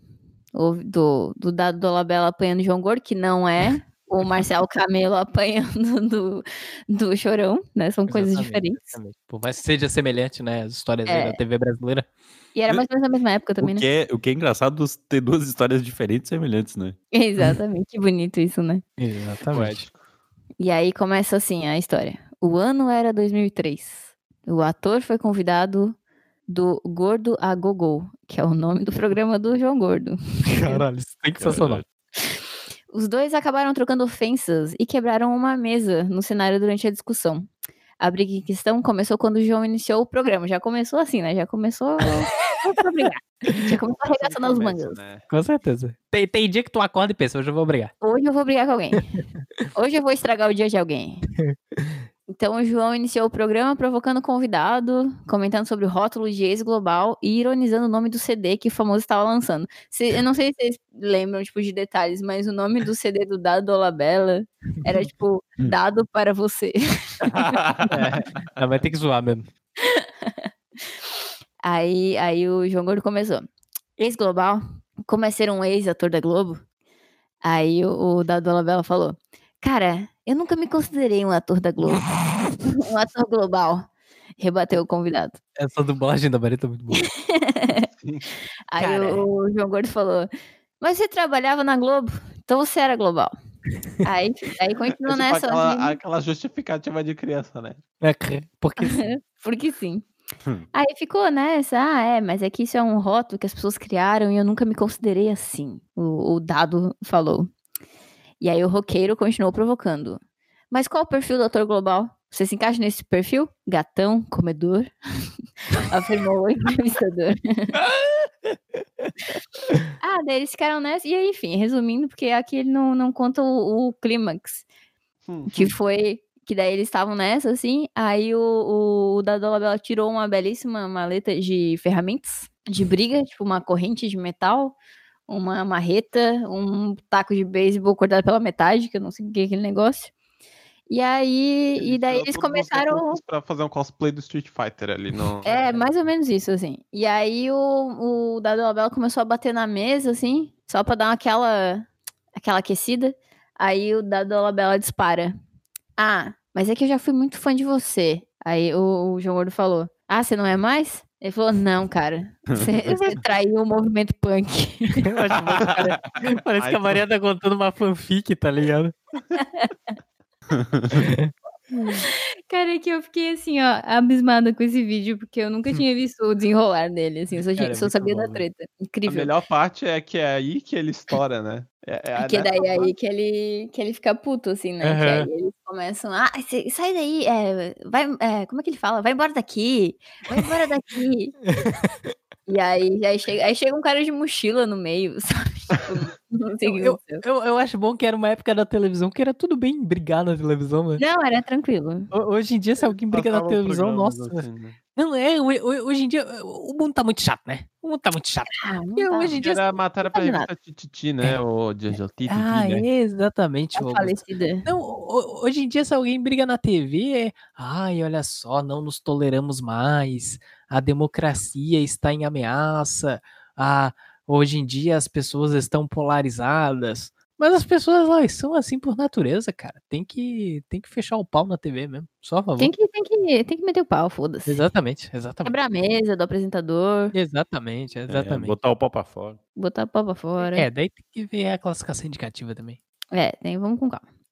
o- do, do dado do Olabella apanhando João Gordo, que não é o Marcelo Camelo apanhando do, do Chorão, né? São coisas Exatamente, diferentes. exatamente. Por mais que seja semelhante, né? As histórias aí É. da TV brasileira. E era mais ou menos na mesma época também, o, né? que é, o que é engraçado é ter duas histórias diferentes e semelhantes, né? Exatamente, que bonito isso, né? Exatamente. Poético. E aí começa assim a história. O ano era 2003. O ator foi convidado do Gordo a Gogô, que é o nome do programa do João Gordo. Caralho, sensacional. Os dois acabaram trocando ofensas e quebraram uma mesa no cenário durante a discussão. A briga em questão começou quando o João iniciou o programa. Já começou assim, né? Já começou. pra brigar. Já começou arregaçando as mangas. Com certeza. Tem, tem dia que tu acorda e pensa, hoje eu vou brigar. Hoje eu vou brigar com alguém. Hoje eu vou estragar o dia de alguém. Então o João iniciou o programa provocando o convidado, comentando sobre o rótulo de ex-global e ironizando o nome do CD que o famoso estava lançando. Se- eu não sei se vocês lembram tipo, de detalhes, mas o nome do CD do Dado Dolabella era tipo Dado para você. É, não, vai ter que zoar mesmo. Aí, aí o João Gordo começou. Ex-Global, como é ser um ex-ator da Globo? Aí o, o Dado Dolabella falou: Cara, eu nunca me considerei um ator da Globo. um ator global. Rebateu o convidado. Essa dublagem da Barita é muito boa. Aí Cara. o, o João Gordo falou: Mas você trabalhava na Globo, então você era global. aí, aí É continua tipo nessa. aquela, assim, aquela justificativa de criança, né? É, cre- porque sim. Porque sim. Hum. Aí ficou nessa, ah, é, mas é que isso é um rótulo que as pessoas criaram e eu nunca me considerei assim, o, o dado falou. E aí o roqueiro continuou provocando. Mas qual o perfil do ator global? Você se encaixa nesse perfil? Gatão, comedor? Afirmou o entrevistador. ah, daí eles ficaram nessa. E aí, enfim, resumindo, porque aqui ele não, não conta o- o clímax Hum. que foi que daí eles estavam nessa assim, aí o, o, o Dado Labella tirou uma belíssima maleta de ferramentas de briga, tipo uma corrente de metal, uma marreta, um taco de beisebol cortado pela metade, que eu não sei o que é aquele negócio. E aí, e daí tirou eles todos os começaram recursos Pra fazer um cosplay do Street Fighter ali no. é, mais ou menos isso, assim. E aí o, o Dado Labella começou a bater na mesa, assim, só pra dar aquela, aquela aquecida. Aí o Dado Labella dispara. Ah, mas é que eu já fui muito fã de você. Aí o, o João Gordo falou, ah, você não é mais? Ele falou, não, cara. Você, você traiu o movimento punk. Eu acho bom, cara. Parece Aí que a tu- Maria tá contando uma fanfic, tá ligado? Cara, que eu fiquei assim, ó, abismada com esse vídeo, porque eu nunca tinha visto o desenrolar dele, assim. Eu só, Hum. Cara, é tinha- só muito sabia bom, da né? treta. A Incrível. melhor parte é que é aí que ele estoura, né? É, é Porque nessa daí parte. aí que ele, que ele fica puto, assim, né? Que Aham. aí eles começam, ah, cê- sai daí, é, vai, é, como é que ele fala? Vai embora daqui, vai embora daqui. e aí, aí, chega, aí chega um cara de mochila no meio, sabe? Tipo, não sei o que aconteceu. Eu, eu acho bom que era uma época da televisão que era tudo bem brigar na televisão, né? Não, era tranquilo. Ho- Hoje em dia, se alguém briga na Passava televisão, programas nossa. assim, né? Não, é, ho- ho- hoje em dia, o mundo tá muito chato, né? O mundo tá muito chato. Ah, não Eu dá. hoje em dia. Era a matéria pra sabe nada. revista Tititi, É. né? O Jojo Tititi, Ah, né? exatamente. Tá Augusto. falecida. Não, ho- hoje em dia, se alguém briga na TV, é. Ai, olha só, não nos toleramos mais. A democracia está em ameaça. Ah, hoje em dia as pessoas estão polarizadas. Mas as pessoas elas são assim por natureza, cara. Tem que, tem que fechar o pau na TV mesmo. Só a favor. Tem que, tem, que, tem que meter o pau, foda-se. Exatamente, exatamente. Quebrar a mesa do apresentador, Exatamente, É, exatamente. botar o pau pra fora. botar o pau pra fora. É, daí tem que ver a classificação indicativa também. É, tem, vamos com calma.